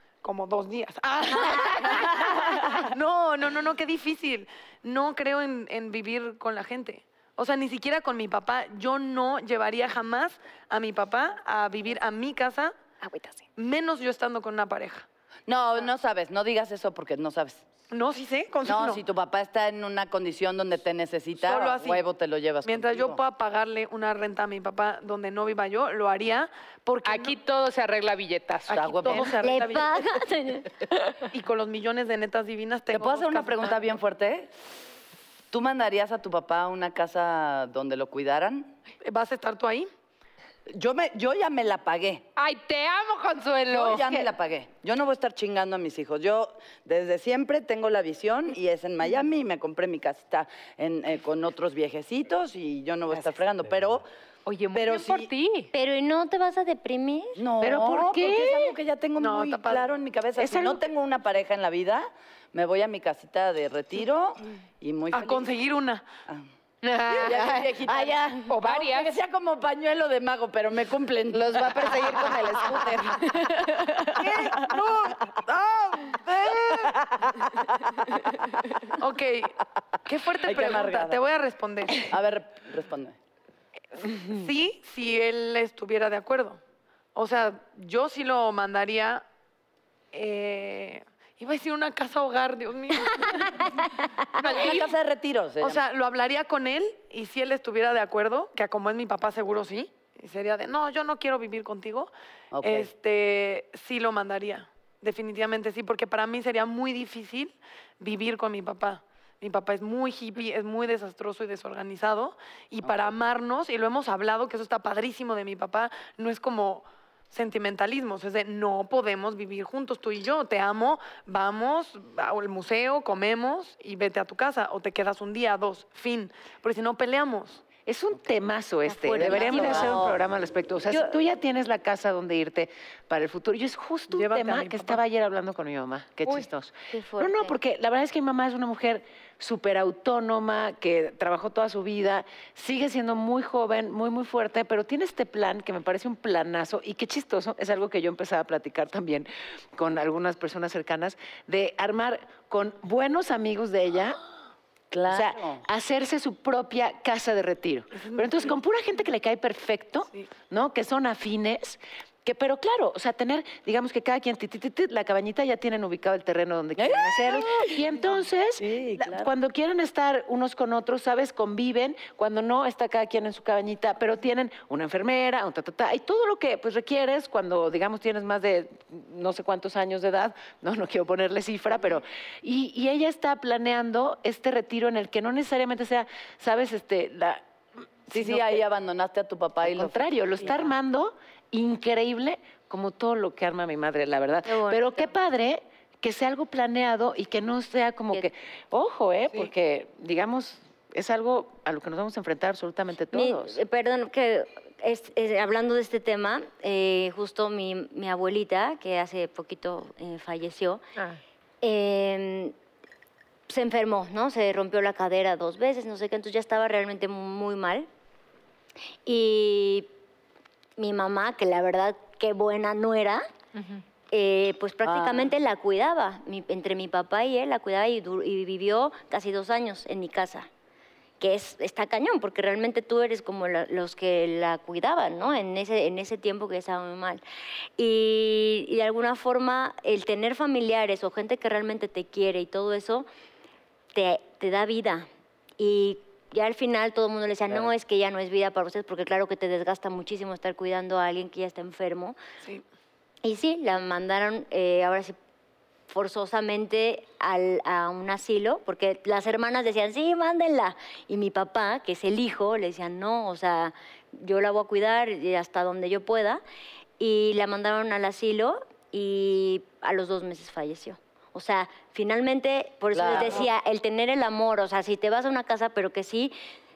como dos días. Ah. no, no, no, no, qué difícil. No creo en, en vivir con la gente. O sea, ni siquiera con mi papá. Yo no llevaría jamás a mi papá a vivir a mi casa, Agüita, sí. menos yo estando con una pareja. No, no sabes, no digas eso porque no sabes. No, sí sé, No, Consuelo. si tu papá está en una condición donde te necesita, Solo a así. huevo te lo llevas Mientras yo contigo. pueda pagarle una renta a mi papá donde no viva yo, lo haría porque Aquí todo se arregla billetazo. no- está aquí guapo. todo se Le arregla bien. pagas. señor. Y con los millones de netas divinas ¿Te tengo puedo hacer dos una casas. pregunta bien fuerte? ¿Tú mandarías a tu papá a una casa donde lo cuidaran? ¿Vas a estar tú ahí? Yo, me, yo ya me la pagué. ¡Ay, te amo, Yo Consuelo! ya me la pagué. Yo no voy a estar chingando a mis hijos. Yo desde siempre tengo la visión y es en Miami y me compré mi casita en, eh, con otros viejecitos y yo no voy a estar fregando. Pero, Oye, muy Pero bien por sí- ti. Pero ¿y no te vas a deprimir? no, ¿Pero por porque es qué? algo que ya tengo No, muy está padre. claro en mi cabeza. Es si algo no tengo una pareja en la vida, me voy a mi casita de retiro y muy A feliz. conseguir una. Ah. Ah, Ya soy viejita. O Aunque varias. sea como pañuelo de mago, pero me cumplen. Los va a perseguir con el scooter. Ok, qué fuerte Ay, qué pregunta. amargada. Te voy a responder. A ver, responde. Sí, si él estuviera de acuerdo. O sea, yo sí lo mandaría. eh, iba a decir una casa hogar, Dios mío. Una casa de retiro. se O llama. sea, lo hablaría con él y si él estuviera de acuerdo, que como es mi papá seguro sí, y sería de, no, yo no quiero vivir contigo, Ok. este, sí lo mandaría, definitivamente sí, porque para mí sería muy difícil vivir con mi papá. Mi papá es muy hippie, es muy desastroso y desorganizado, y para amarnos, y lo hemos hablado, que eso está padrísimo de mi papá, no es como sentimentalismos, es de no podemos vivir juntos, tú y yo, te amo, vamos al museo, comemos y vete a tu casa o te quedas un día, dos, fin, porque si no peleamos. Es un temazo este. acuerdo. Deberíamos de hacer un No. programa al respecto. O sea, si tú ya tienes la casa donde irte para el futuro, yo es justo un Llévate a tema mi que papá. estaba ayer hablando con mi mamá. Qué Uy, chistoso. qué no, fuerte. no, porque la verdad es que mi mamá es una mujer súper autónoma, que trabajó toda su vida, sigue siendo muy joven, muy, muy fuerte, pero tiene este plan que me parece un planazo y qué chistoso. Es algo que yo empezaba a platicar también con algunas personas cercanas, de armar con buenos amigos de ella O sea, hacerse su propia casa de retiro. Pero entonces con pura gente que le cae perfecto, ¿no? Que son afines. Que, pero claro, o sea, tener, digamos que cada quien, ti, ti, ti, ti, la cabañita ya tienen ubicado el terreno donde quieren hacerlo. Y entonces, la- cuando quieren estar unos con otros, ¿sabes? Conviven. Cuando no, está cada quien en su cabañita, pero tienen una enfermera, un ta, ta, ta, y todo lo que pues requieres cuando, digamos, tienes más de no sé cuántos años de edad, no, no quiero ponerle cifra, pero. Y, y ella está planeando este retiro en el que no necesariamente sea, ¿sabes? Este, la, Sí, sí, sino ahí que- abandonaste a tu papá y al lo... contrario, lo está armando increíble como todo lo que arma mi madre, la verdad. Qué bonito. Pero qué padre que sea algo planeado y que no sea como Que- que, ojo, ¿eh? Porque, digamos, es algo a lo que nos vamos a enfrentar absolutamente Mi- todos. eh, perdón, que es- es- hablando de este tema, eh, justo mi, mi abuelita, que hace poquito eh, falleció, eh, se enfermó, ¿no? Se rompió la cadera dos veces, no sé qué, entonces ya estaba realmente muy mal. Y mi mamá, que la verdad, qué buena no era, pues prácticamente la cuidaba, mi- entre mi papá y él la cuidaba y, du- y vivió casi dos años en mi casa que es, está cañón, porque realmente tú eres como la- los que la cuidaban, ¿no? En ese, en ese tiempo que estaba muy mal. Y, y de alguna forma, el tener familiares o gente que realmente te quiere y todo eso, te, te da vida. Y ya al final todo el mundo le decía, no, es que ya no es vida para ustedes, porque claro que te desgasta muchísimo estar cuidando a alguien que ya está enfermo. Y sí, la mandaron, eh, ahora sí, forzosamente al- a un asilo, porque las hermanas decían, sí, mándenla. Y mi papá, que es el hijo, le decían, no, o sea, yo la voy a cuidar y hasta donde yo pueda. Y la mandaron al asilo y a los dos meses falleció. O sea, finalmente, por eso Claro. les decía, el tener el amor, o sea, si te vas a una casa, pero que sí